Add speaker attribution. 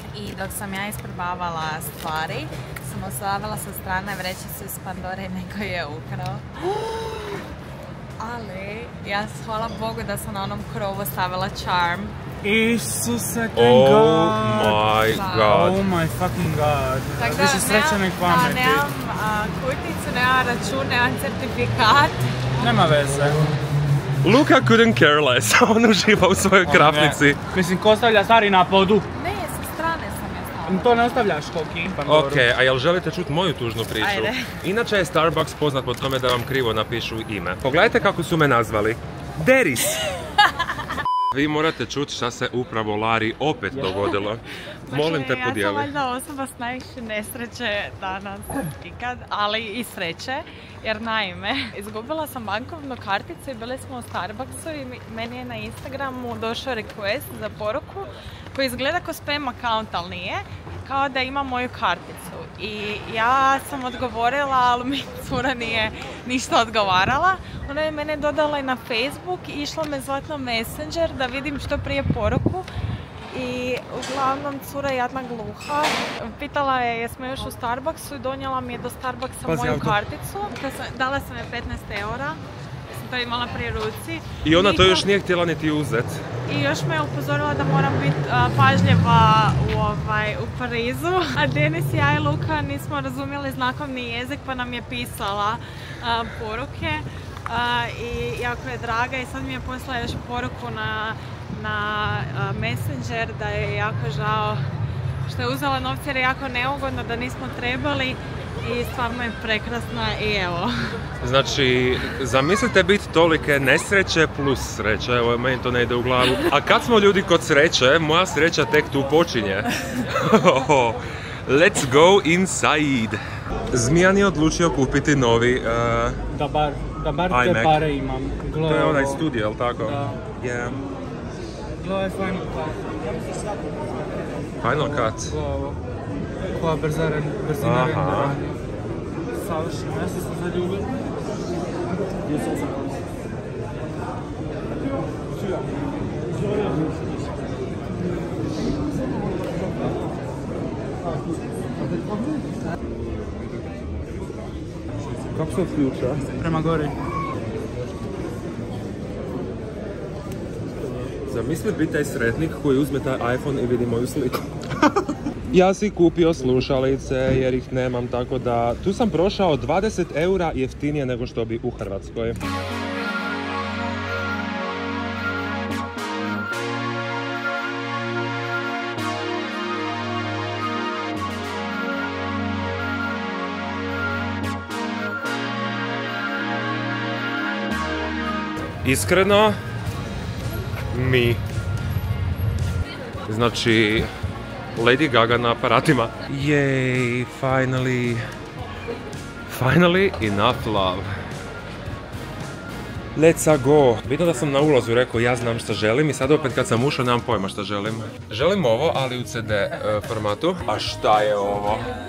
Speaker 1: i dok sam ja isprobavala stvari, sam osvajala sa strane vrećicu iz Pandore i neko je ukrao. Ali, ja hvala Bogu da sam na onom krovu stavila charm.
Speaker 2: Isuse, thank
Speaker 3: Oh
Speaker 2: god.
Speaker 3: my
Speaker 1: Da.
Speaker 3: god.
Speaker 2: Oh my fucking god.
Speaker 1: Tako da,
Speaker 2: Više sreće
Speaker 1: nemam- Da,
Speaker 2: pameti.
Speaker 1: nemam a, kuticu, nemam račun, nemam certifikat.
Speaker 2: Nema veze.
Speaker 3: Luka couldn't care less. On uživa u svojoj krafnici.
Speaker 2: Ne. Mislim, ko ostavlja stvari na podu?
Speaker 1: Ne, sa strane sam je stavila.
Speaker 2: To ne ostavljaš koki. Pandoru.
Speaker 3: Ok, a jel želite čuti moju tužnu priču?
Speaker 1: Ajde.
Speaker 3: Inače je Starbucks poznat po tome da vam krivo napišu ime. Pogledajte kako su me nazvali. Deris. Vi morate čuti šta se upravo Lari opet dogodilo. Molim te podijeli.
Speaker 1: Ja sam valjda osoba s najviše nesreće danas ikad, ali i sreće. Jer naime, izgubila sam bankovnu karticu i bili smo u Starbucksu i meni je na Instagramu došao request za poruku koji izgleda kao spam account, ali nije. Kao da ima moju karticu. I ja sam odgovorila, ali mi cura nije ništa odgovarala. Ona je mene dodala i na Facebook i išla me zvat na Messenger da vidim što prije poruku. I uglavnom cura je jadna gluha. Pitala je jesmo još u Starbucksu i donijela mi je do Starbucksa
Speaker 3: Pazi
Speaker 1: moju
Speaker 3: auto.
Speaker 1: karticu. Da sam- dala sam je 15 eura. To imala pri ruci.
Speaker 3: I ona to još nije htjela niti uzet.
Speaker 1: i još me je upozorila da moram biti pažljiva u, ovaj, u Parizu. A Denis i ja i Luka nismo razumjeli znakovni jezik pa nam je pisala a, poruke. A, I jako je draga i sad mi je poslala još poruku na, na Messenger da je jako žao što je uzela novce jer je jako neugodno da nismo trebali i stvarno je prekrasna i evo.
Speaker 3: Znači, zamislite biti tolike nesreće plus sreća, evo meni to ne ide u glavu. A kad smo ljudi kod sreće, moja sreća tek tu počinje. Let's go inside. Zmijan je odlučio kupiti novi, uh,
Speaker 2: Da bar, da bar te pare imam. Gle
Speaker 3: to je onaj
Speaker 2: ovo.
Speaker 3: studio, jel tako?
Speaker 2: Da.
Speaker 3: Yeah.
Speaker 2: Gle ovaj Final Cut.
Speaker 3: Final cut.
Speaker 2: Koja brzina, brzina
Speaker 3: Aha.
Speaker 2: rendera. Savršeno, ja sam se zaljubio.
Speaker 3: Kako se odključa?
Speaker 2: Prema gori.
Speaker 3: Zamisli biti taj sretnik koji uzme taj iPhone i vidi moju sliku. ja si kupio slušalice jer ih nemam, tako da tu sam prošao 20 eura jeftinije nego što bi u Hrvatskoj. Iskreno, mi. Znači, Lady Gaga na aparatima. Yay, finally. Finally, enough love. Let's go. Bitno da sam na ulazu rekao ja znam šta želim i sad opet kad sam ušao nemam pojma šta želim. Želim ovo, ali u CD e, formatu. A šta je ovo?